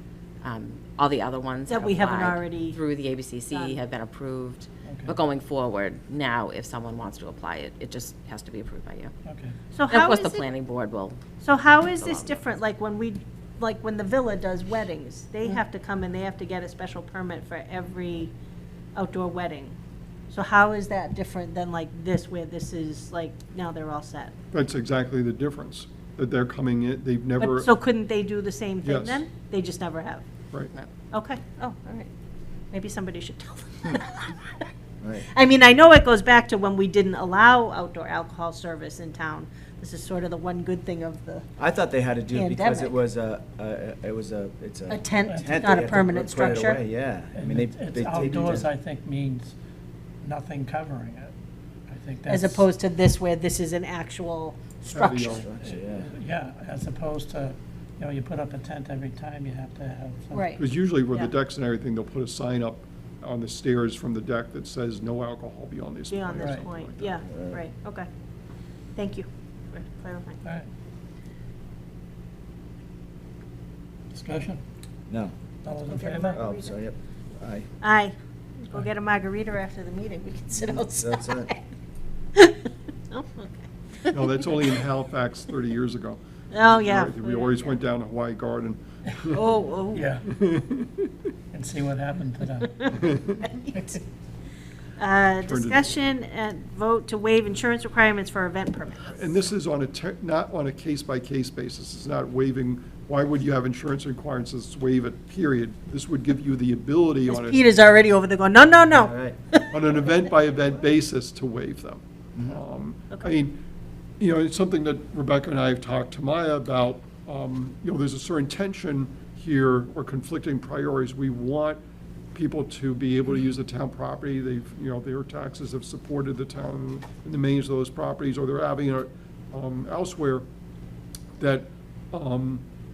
Um, All the other ones That that we haven't applied already Through the ABCC have been approved, but going forward, now, if someone wants to apply it, it just has to be approved by you. Okay. And So of how course, is the it, planning board will, so how is the this law. different, like when we, like when the Villa does weddings? They have to come and they have to get a special permit for every outdoor wedding. So how is that different than like this, where this is like, now they're all set? That's exactly the difference, that they're coming in, they've never, But, so couldn't they do the same thing Yes. then? They just never have? right. Okay, oh, all right. Maybe somebody should tell them. Hmm. Right. I mean, I know it goes back to when we didn't allow outdoor alcohol service in town. This is sort of the one good thing of the, I thought they had to do it because Pandemic. it was a, a- it was a, it's a. a tent, they not have a to permanent put it away, structure. Yeah. I And mean, they, it- it's they take it outdoors, I down. think, means nothing covering it. I think that's. As opposed to this where this is an actual structure. Structure, yeah. Yeah, as opposed to, you know, you put up a tent every time, you have to have. some- Right. Because usually with the Yeah. decks and everything, they'll put a sign up on the stairs from the deck that says, no alcohol beyond this point. Beyond or this Right. point, yeah, right, okay. Thank you for clarifying. All right. Discussion? No. All those in Okay. favor? Oh, sorry, yep. Aye. Aye, go get a margarita after the meeting, we can sit outside. That's it. Oh, okay. No, that's only in Halifax 30 years ago. Oh, yeah. Right, We always went down to Hawaii Garden. Oh, Yeah, and see what happened to them. oh. Uh, to- Discussion and vote to waive insurance requirements for event permits. And this is on a, te- not on a case-by-case basis, it's not waiving, why would you have insurance requirements, it's waive it, period. This would give you the ability on a, Peter's already over there going, no, no, All no. right. on an event-by-event basis to waive them. Um, I mean, you know, it's something that Rebecca and I have talked to Maya about, um, you know, there's a certain tension here or conflicting priorities. We want people to be able to use the town property, they've, you know, their taxes have supported the town and the maintenance of those properties, or they're having it um, elsewhere, that, um,